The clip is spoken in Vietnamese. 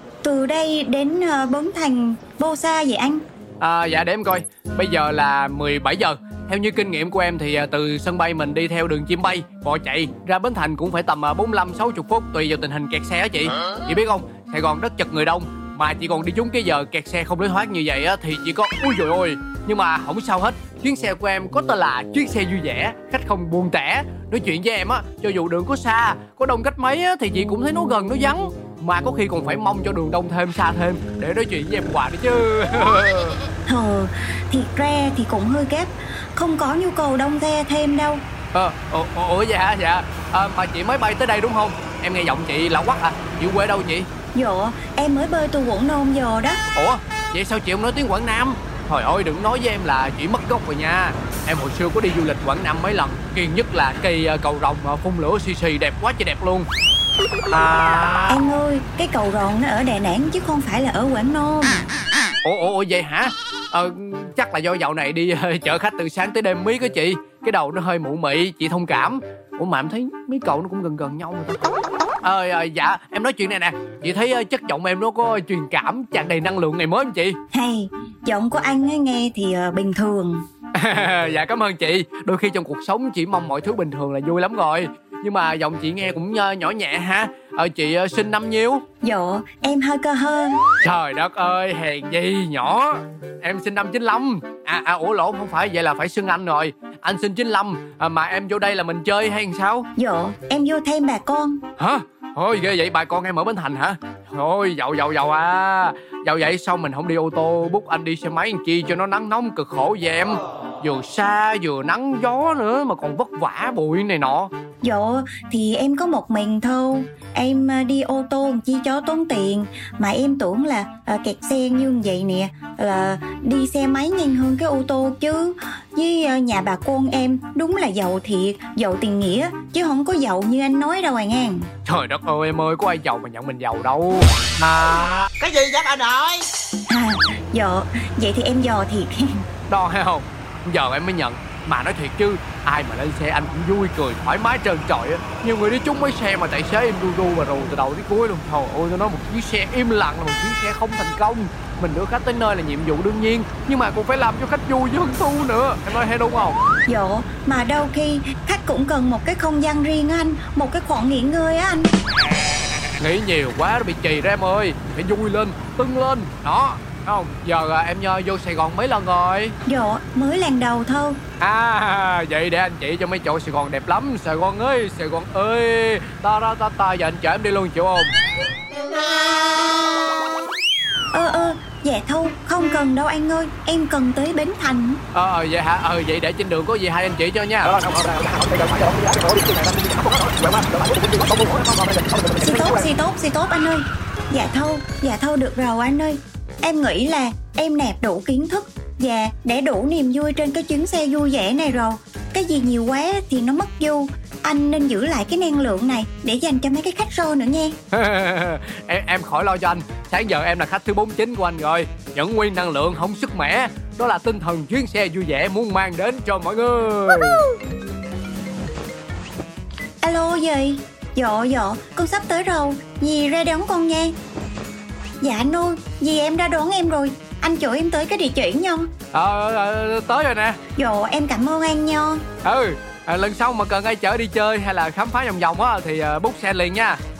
Từ đây đến uh, Bến Thành Bao xa vậy anh? À, Dạ để em coi. Bây giờ là 17 giờ. Theo như kinh nghiệm của em thì từ sân bay mình đi theo đường chim bay bò chạy ra bến thành cũng phải tầm 45 60 phút tùy vào tình hình kẹt xe á chị. Chị biết không? Sài gòn rất chật người đông. Mà chị còn đi trúng cái giờ kẹt xe không lối thoát như vậy á thì chỉ có ui rồi ôi. Nhưng mà không sao hết chuyến xe của em có tên là chuyến xe vui vẻ khách không buồn tẻ nói chuyện với em á cho dù đường có xa có đông cách mấy á thì chị cũng thấy nó gần nó vắng mà có khi còn phải mong cho đường đông thêm xa thêm để nói chuyện với em hoài nữa chứ Ờ, thiệt ra thì cũng hơi gấp Không có nhu cầu đông xe thêm đâu Ờ, ủa, ủa dạ hả? Dạ à, Mà chị mới bay tới đây đúng không? Em nghe giọng chị lạ quắc à Chị quê đâu chị? Dạ, em mới bơi từ Quảng Nam giờ đó Ủa, vậy sao chị không nói tiếng Quảng Nam? Trời ơi đừng nói với em là chị mất gốc rồi nha. Em hồi xưa có đi du lịch Quảng Nam mấy lần Kiên nhất là cây ờ, cầu rồng ờ, phun lửa xì xì đẹp quá trời đẹp luôn. À... Em ơi, cái cầu rồng nó ở Đà Nẵng chứ không phải là ở Quảng Nam. Ủa, ủa, ủa vậy hả? Ờ, chắc là do dạo này đi chở khách từ sáng tới đêm miết á chị? Cái đầu nó hơi mụ mị, chị thông cảm. Ủa mà em thấy mấy cậu nó cũng gần gần nhau mà ta Ờ, à, dạ, em nói chuyện này nè. Chị thấy chất giọng em nó có truyền cảm, tràn đầy năng lượng này mới không chị? Hay, giọng của anh nghe thì uh, bình thường. Dạ cảm ơn chị. Đôi khi trong cuộc sống chỉ mong mọi thứ bình thường là vui lắm rồi. Nhưng mà giọng chị nghe cũng nhỏ nhẹ ha. Ờ chị sinh năm nhiêu? Dạ em hơi cơ hơn Trời đất ơi hèn gì nhỏ. Em sinh năm 95 À à ủa lộn không phải vậy là phải xưng anh rồi Anh sinh 95 à, Mà em vô đây là mình chơi hay sao? Dạ em vô thêm bà con. Hả? Thôi ghê vậy. Bà con em ở Bến Thành hả? Thôi giàu giàu giàu à. Giàu vậy sao mình không đi ô tô Bút anh đi xe máy chi cho nó nắng nóng cực khổ vậy em? Vừa xa vừa nắng gió nữa Mà còn vất vả bụi này nọ Dạ thì em có một mình thôi. Em à, đi ô tô chi cho tốn tiền. Mà em tưởng là à, kẹt xe như vậy nè Là đi xe máy nhanh hơn cái ô tô chứ. Với à, nhà bà con em đúng là giàu thiệt Giàu tiền nghĩa Chứ không có giàu như anh nói đâu à ngang Trời đất ơi em ơi có ai giàu mà nhận mình giàu đâu. À... Cái gì vậy anh ơi à, Dạ vậy thì em dò thiệt. Đo hay không? Giờ em mới nhận. Mà nói thiệt chứ ai mà lên xe anh cũng vui cười thoải mái trơn trọi á. Nhiều người đi trúng mấy xe mà tài xế em ru ru và rù từ đầu đến cuối luôn. Trời ơi tôi nói một chiếc xe im lặng là một chiếc xe không thành công. Mình đưa khách tới nơi là nhiệm vụ đương nhiên nhưng mà cũng phải làm cho khách vui với hứng thú nữa. Em nói hay đúng không? Dạ mà đâu khi khách cũng cần một cái không gian riêng anh một cái khoảng nghỉ ngơi á anh. Nghĩ nhiều quá nó bị trì ra em ơi. Phải vui lên tưng lên. Đó không giờ à, em vô Sài Gòn mấy lần rồi dạ mới lần đầu thôi à vậy để anh chỉ cho mấy chỗ Sài Gòn đẹp lắm Sài Gòn ơi Sài Gòn ơi ta ta ta ta giờ anh chở em đi luôn chịu không ơ ơ dạ thôi không cần đâu anh ơi em cần tới bến thành ờ ờ vậy hả ờ vậy để trên đường có gì hai anh chỉ cho nha xì tốt xì tốt xì tốt anh ơi dạ thôi dạ thôi được rồi anh ơi Em nghĩ là em nạp đủ kiến thức và để đủ niềm vui trên cái chuyến xe vui vẻ này rồi. Cái gì nhiều quá thì nó mất vui Anh nên giữ lại cái năng lượng này để dành cho mấy cái khách show nữa nha. Em, em khỏi lo cho anh. Sáng giờ em là khách thứ 49 của anh rồi. Những nguyên năng lượng không sức mẻ. Đó là tinh thần chuyến xe vui vẻ muốn mang đến cho mọi người. Alo gì? Dạ dạ. Con sắp tới rồi. Dì ra đón con nha Dạ ơi, vì em đã đón em rồi. Anh chở em tới cái địa chỉ nha Ờ, à, tới rồi nè. Dạ, em cảm ơn anh nha. Ừ, à, lần sau mà cần ai chở đi chơi hay là khám phá vòng vòng á Thì uh, book xe liền nha.